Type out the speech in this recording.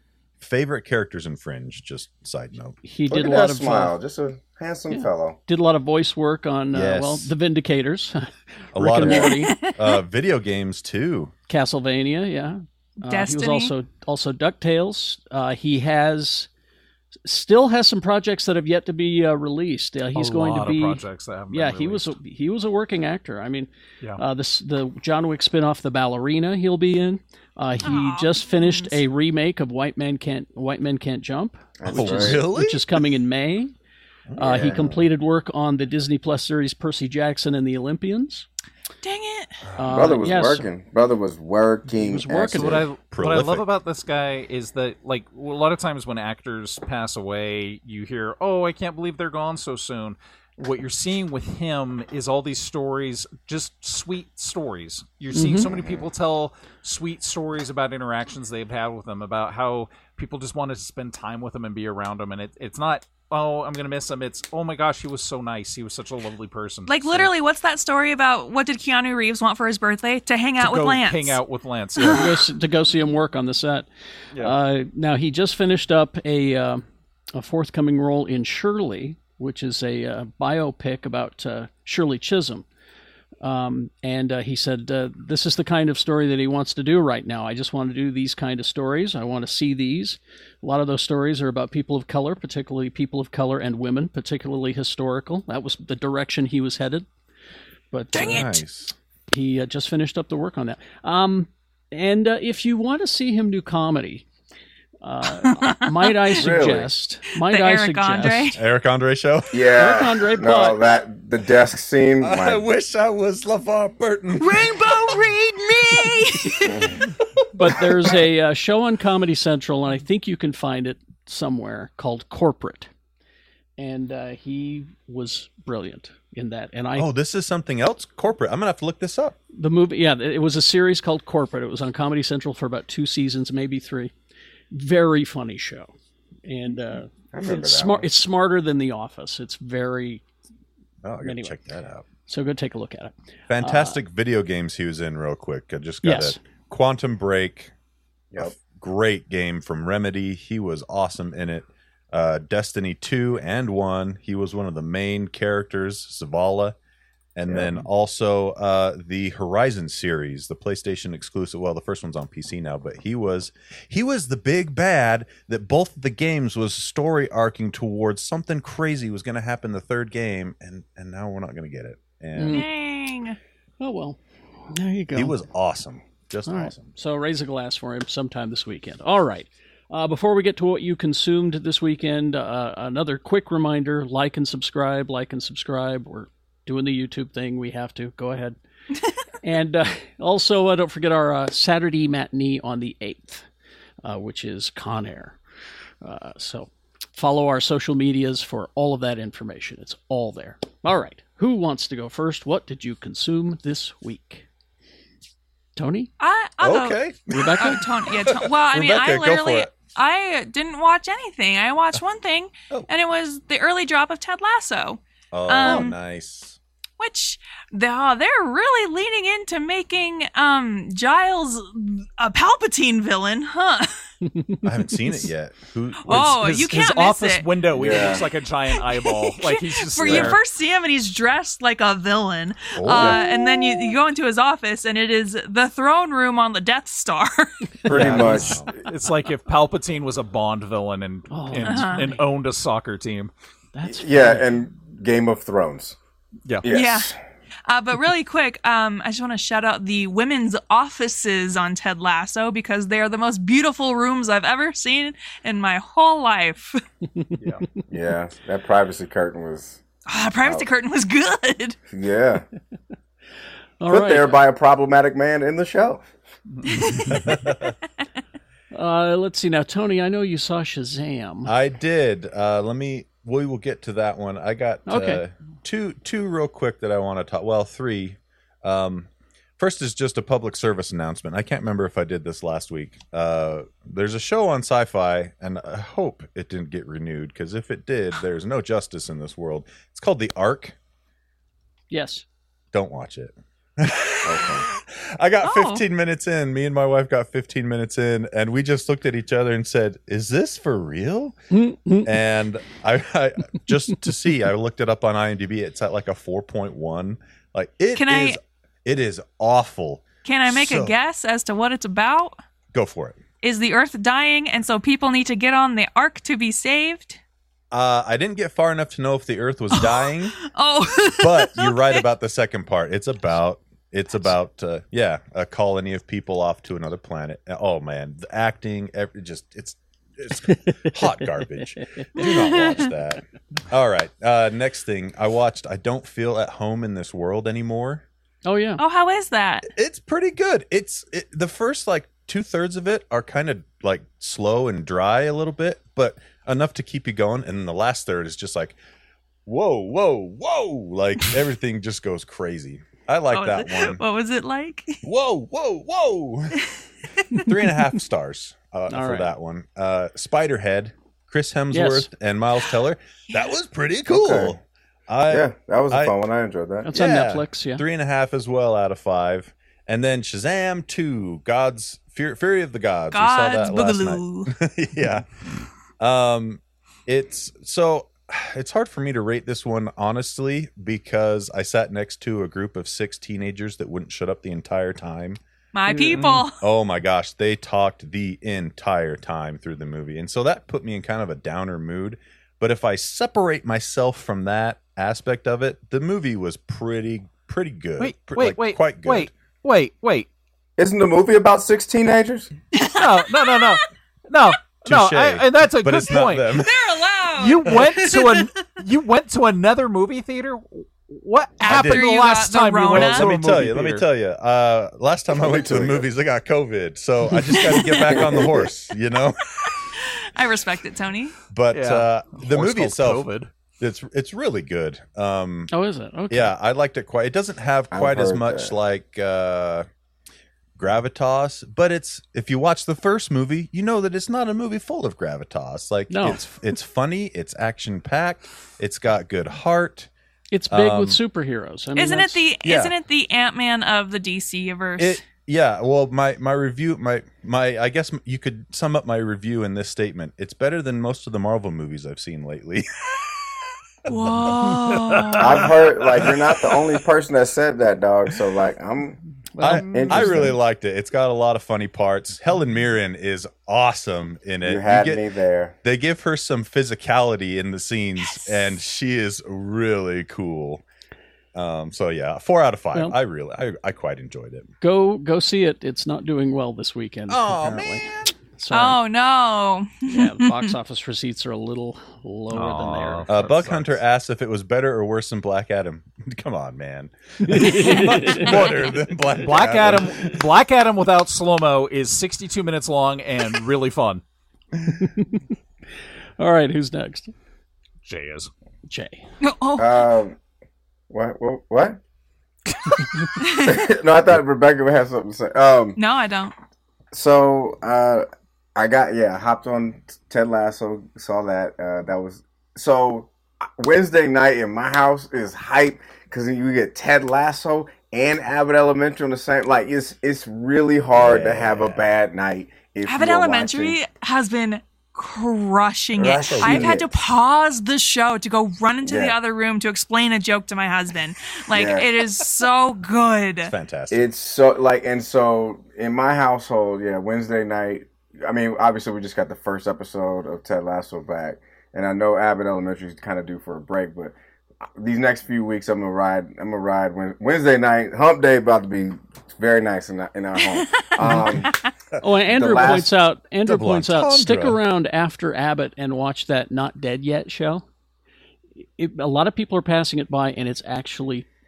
favorite characters in Fringe. Just side note. He Look did a at lot that of smile. uh, just a handsome Yeah. fellow. did a lot of voice work on uh, Yes. well, The Vindicators, A Rick lot and of Morty, uh, video games too. Castlevania. Yeah, Uh, he Destiny. was also also Ducktales. Uh, he has still has some projects that have yet to be uh, released. Uh, he's a going lot to be of projects that haven't been yeah. He was a, released. he was a working actor. I mean, Yeah. uh, this the John Wick spinoff, The Ballerina. He'll be in. Uh, he Aw, just finished nice. a remake of White Man Can't White Men Can't Jump, That's Oh, right. really? which is coming in May. Uh, He Oh, Yeah. completed work on the Disney Plus series Percy Jackson and the Olympians. Dang it. Uh, Brother was yes. working. Brother was working. He was working. So what I what I love Prolific. about this guy is that like a lot of times when actors pass away, you hear, "Oh, I can't believe they're gone so soon." What you're seeing with him is all these stories, just sweet stories. You're seeing so many people tell sweet stories about interactions they've had with him, about how people just wanted to spend time with him and be around him, and it, it's not. Oh, I'm gonna miss him. It's oh my gosh, he was so nice. He was such a lovely person. Like, So- literally, what's that story about what did Keanu Reeves want for his birthday? To hang out to with go Lance. Hang out with Lance. to, Yeah. go, s- to go see him work on the set. Uh, now he just finished up a uh, a forthcoming role in Shirley, which is a uh, biopic about uh, Shirley Chisholm. Um, and uh, he said, uh, This is the kind of story that he wants to do right now. I just want to do these kind of stories. I want to see these. A lot of those stories are about people of color, particularly people of color and women, particularly historical. That was the direction he was headed. But uh, nice. he uh, just finished up the work on that. Um, and uh, if you want to see him do comedy, uh, might I suggest? Might The I Eric suggest? Andre? Eric Andre show. Yeah. Eric Andre no, Pott. that the desk scene. I my- wish I was LeVar Burton. Rainbow read me. But there's a uh, show on Comedy Central, and I think you can find it somewhere called Corporate. And uh, he was brilliant in that. And I, Oh, this is something else. Corporate. I'm gonna have to look this up. the movie, yeah, it was a series called Corporate. It was on Comedy Central for about two seasons, maybe three. Very funny show, and uh, I remember it's that smart. one. It's smarter than The Office. It's very Oh, I gotta Anyway. check that out. so go take a look at it. Fantastic video games he was in, real quick. I just got Uh, Yes. it. Quantum Break. Yep. Great game from Remedy. He was awesome in it. Uh, Destiny 2 and 1. He was one of the main characters, Zavala. And Yeah. then also uh, the Horizon series, the PlayStation exclusive. Well, the first one's on PC now, but he was he was the big bad that both of the games was story arcing towards something crazy was going to happen the third game, and and now we're not going to get it. And Dang. Oh well, there you Mm. go. he was awesome. Just All right. awesome. So raise a glass for him sometime this weekend. All right. Uh, before we get to what you consumed this weekend, uh, another quick reminder: like and subscribe, like and subscribe. We're doing the YouTube thing. We have to. Go ahead. and uh, also, uh, don't forget our uh, Saturday matinee on the eighth, uh, which is Con Air. Uh, so follow our social medias for all of that information. It's all there. All right. Who wants to go first? What did you consume this week? Tony, I, I'll go- okay. Oh, Rebecca. Tony. Yeah, Tony. Well, I mean, Rebecca, I go for literally, it. I didn't watch anything. I watched one thing, Oh. and it was the early drop of Ted Lasso, Oh, Um, nice. which they, oh, they're really leaning into making um, Giles a Palpatine villain, huh? I haven't seen it yet. Who? Oh, his, you can't his miss office it. window it Yeah. looks like a giant eyeball. like he's just Where you there. first see him and he's dressed like a villain, Oh. uh, and then you, you go into his office and it is the throne room on the Death Star. Pretty much. it's like if Palpatine was a Bond villain and Oh, and, Uh-huh. and owned a soccer team. That's Yeah, and Game of Thrones. Yeah. Yes. Uh, but really quick, um, I just want to shout out the women's offices on Ted Lasso because they are the most beautiful rooms I've ever seen in my whole life. Yeah. That privacy curtain was. Ah, privacy curtain was good. Yeah. all Put right. there by a problematic man in the show. Uh, let's see now, Tony. I know you saw Shazam. I did. Uh, let me. We will get to that one. I got Okay. uh, two two real quick that I want to talk. Well, three. Um, first is just a public service announcement. I can't remember if I did this last week. Uh, there's a show on Sci-Fi, and I hope it didn't get renewed because if it did, there's no justice in this world. It's called The Ark. yes. Don't watch it. I got Oh. 15 minutes in. Me and my wife got 15 minutes in, and we just looked at each other and said, "Is this for real?" Mm-mm. and I, I just to see, I looked it up on IMDb. It's at like a 4.1. Like it is, Can I- it is awful. Can I make So- a guess as to what it's about? Go for it. Is the earth dying and so people need to get on the ark to be saved? Uh, I didn't get far enough to know if the Earth was dying, Oh, but you're right about the second part. It's about it's about uh, yeah, a colony of people off to another planet. Oh man, the acting, ev- just it's it's hot garbage. Do not watch that. All right. Uh, next thing I watched, I don't feel at home in this world anymore. Oh yeah. oh, how is that? it's pretty good. It's it, the first like two thirds of it are kind of like slow and dry a little bit, but enough to keep you going. And the last third is just like, whoa, whoa, whoa! Like everything just goes crazy. I like what, was that it- one. Oh, what was it like? Whoa, whoa, whoa! Three and a half stars uh, for All right. that one. Uh, Spiderhead, Chris Hemsworth, and Miles Teller. That was pretty cool. Okay. I yeah, that was a I- fun one. I enjoyed that. That's yeah. on Netflix. Yeah. three and a half as well out of five. And then Shazam two, God's Fury, Fury of the Gods. we saw God's that last boogaloo. night. yeah. Um, it's so it's hard for me to rate this one honestly because I sat next to a group of six teenagers that wouldn't shut up the entire time. My people. Oh my gosh, they talked the entire time through the movie. And so that put me in kind of a downer mood. But if I separate myself from that aspect of it, the movie was pretty pretty good. Wait, Uh, Pr- wait, like, wait, quite good. wait, wait, wait. Isn't the movie about six teenagers? No, no, no, no, no, no. Touche, I, and that's a but good it's point. not them. They're allowed. You went to a you went to another movie theater. What happened did. the You last got the time you went Rona? to Well, let me a tell movie you. Let me theater? tell you. Uh, last time I went to the movies, I got COVID, so I just got to get back on the horse. You know, I respect it, Tony. but Yeah. uh, the Horse movie called itself, COVID. it's it's really good. Um, Oh, is it? Okay. yeah, I liked it quite. It doesn't have I've quite as heard much that. like uh, gravitas, but it's if you watch the first movie, you know that it's not a movie full of gravitas. Like No. it's it's funny, it's action packed, it's got good heart. It's big Um, with superheroes. I mean, isn't it that's- the yeah. isn't it the Ant Man of the DC verse? It, yeah, well, my my review, my my, I guess you could sum up my review in this statement. It's better than most of the Marvel movies I've seen lately. Whoa. I've heard like you're not the only person that said that, dog. So like I'm Well, I, I Interesting. really liked it. It's got a lot of funny parts. Helen Mirren is awesome in it. you had get- me there. They give her some physicality in the scenes, and she is really cool. Um, so yeah, four out of five. Well- I really, I, I quite enjoyed it. go go see it. It's not doing well this weekend. apparently. Sorry. Oh no. yeah, the box office receipts are a little lower than they are. Uh, That Bug sucks. Hunter asked if it was better or worse than Black Adam. Come on, man. Much better than Black, Black Adam, Black Adam without slow mo is 62 minutes long and really fun. All right, who's next? Jay is. Jay. Oh, Um, what what what? no, I thought Rebecca would have something to say. Um, no, I don't. so uh, I got yeah, hopped on Ted Lasso, saw that. Uh, that was so Wednesday night in my house is hype because you get Ted Lasso and Abbott Elementary on the same. Like it's it's really hard to have a bad night. If Abbott you are Elementary has been crushing it. Crushing I've had it. to pause the show to go run into the Yeah. other room to explain a joke to my husband. Like Yeah. it is so good. Fantastic. It's so like and so in my household, yeah, Wednesday night. I mean, obviously we just got the first episode of Ted Lasso back, and I know Abbott Elementary is kind of due for a break, but uh, these next few weeks I'm gonna ride. I'm gonna ride Wed- Wednesday night. Hump day about to be very nice in our, in our home. Um, Oh, and Andrew last points out. Andrew double points out. Stick entendre. around after Abbott and watch that "Not Dead Yet" show. It, a lot of people are passing it by, and it's actually